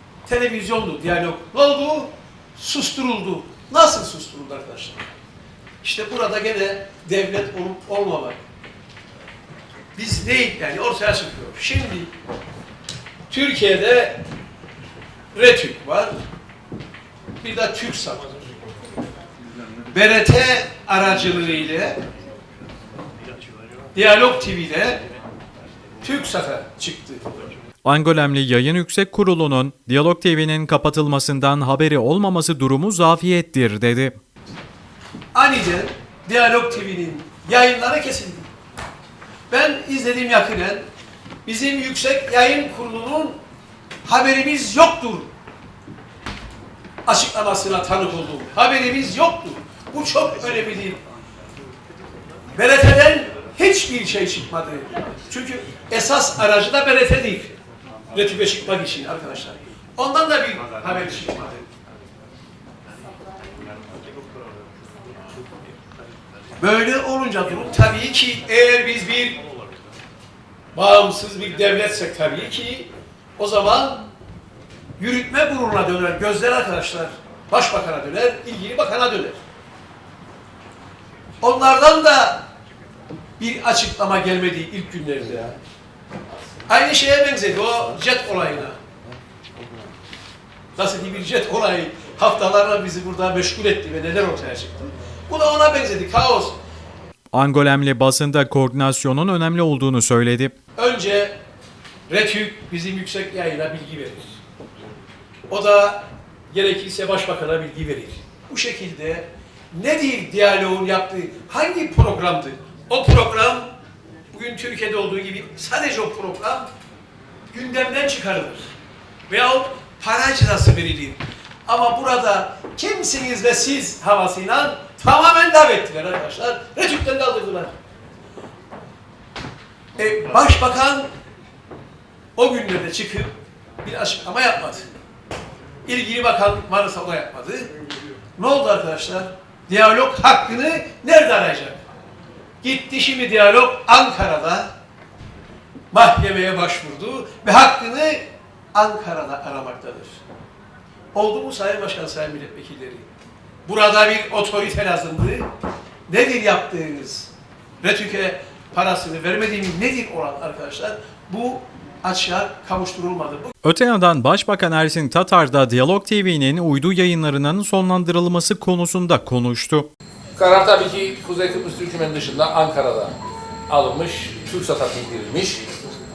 televizyondu diyalog. Ne oldu? Susturuldu. Nasıl susturuldu arkadaşlar? İşte burada gene devlet olup olmamak. Biz değil yani ortaya çıkıyor. Şimdi Türkiye'de RETÜK var. Bir de TÜRKSAT var. BRT aracılığıyla Diyalog TV'de TÜRKSAT'a çıktı. Angolemli Yayın Yüksek Kurulu'nun Diyalog TV'nin kapatılmasından haberi olmaması durumu zafiyettir dedi. aniden Diyalog TV'nin yayınları kesildi. Ben izlediğim yakinen bizim yüksek yayın kurulunun haberimiz yoktur açıklamasına tanık oldum. Haberimiz yoktur. Bu çok önemlidir. BRT'den hiçbir şey çıkmadı. Çünkü esas aracı da BRT değil. Retübe çıkmak için arkadaşlar. Ondan da bir haber çıkmadı. Böyle olunca durum tabii ki eğer biz bir bağımsız bir devletsek tabii ki o zaman yürütme kuruluna döner gözler arkadaşlar. Başbakana döner, ilgili bakana döner. Onlardan da bir açıklama gelmedi ilk günlerinde. Aynı şeye benzedi o jet olayına. Nasıl ki bir jet olayı haftalarla bizi burada meşgul etti ve neler ortaya çıktı. Bu da ona benzedi, kaos. Angolemli basında koordinasyonun önemli olduğunu söyledi. Önce RETÜK bizim yüksek yayına bilgi verir. O da gerekirse başbakana bilgi verir. Bu şekilde nedir diyaloğun yaptığı, hangi programdı? O program bugün Türkiye'de olduğu gibi sadece o program gündemden çıkarılır. Veyahut para cezası verilir. Ama burada kimsiniz ve siz havasıyla tamamen davettiler arkadaşlar. Retük'ten kaldırdılar. E, başbakan o günlerde çıkıp bir açıklama yapmadı. İlgili bakan varsa o da yapmadı. Ne oldu arkadaşlar? Diyalog hakkını nerede arayacak? Gitti şimdi diyalog Ankara'da mahkemeye başvurdu ve hakkını Ankara'da aramaktadır. Oldu mu Sayın Başkan, Sayın Milletvekilleri? Burada bir otorite lazımdı. Nedir yaptığınız? Retük'e parasını vermediğimiz nedir olan arkadaşlar? Bu açığa kavuşturulmadı. Öte yandan Başbakan Ersin Tatar da Diyalog TV'nin uydu yayınlarının sonlandırılması konusunda konuştu. Karar tabii ki Kuzey Kıbrıs Türkmen dışında Ankara'da alınmış, TürkSat'a bildirilmiş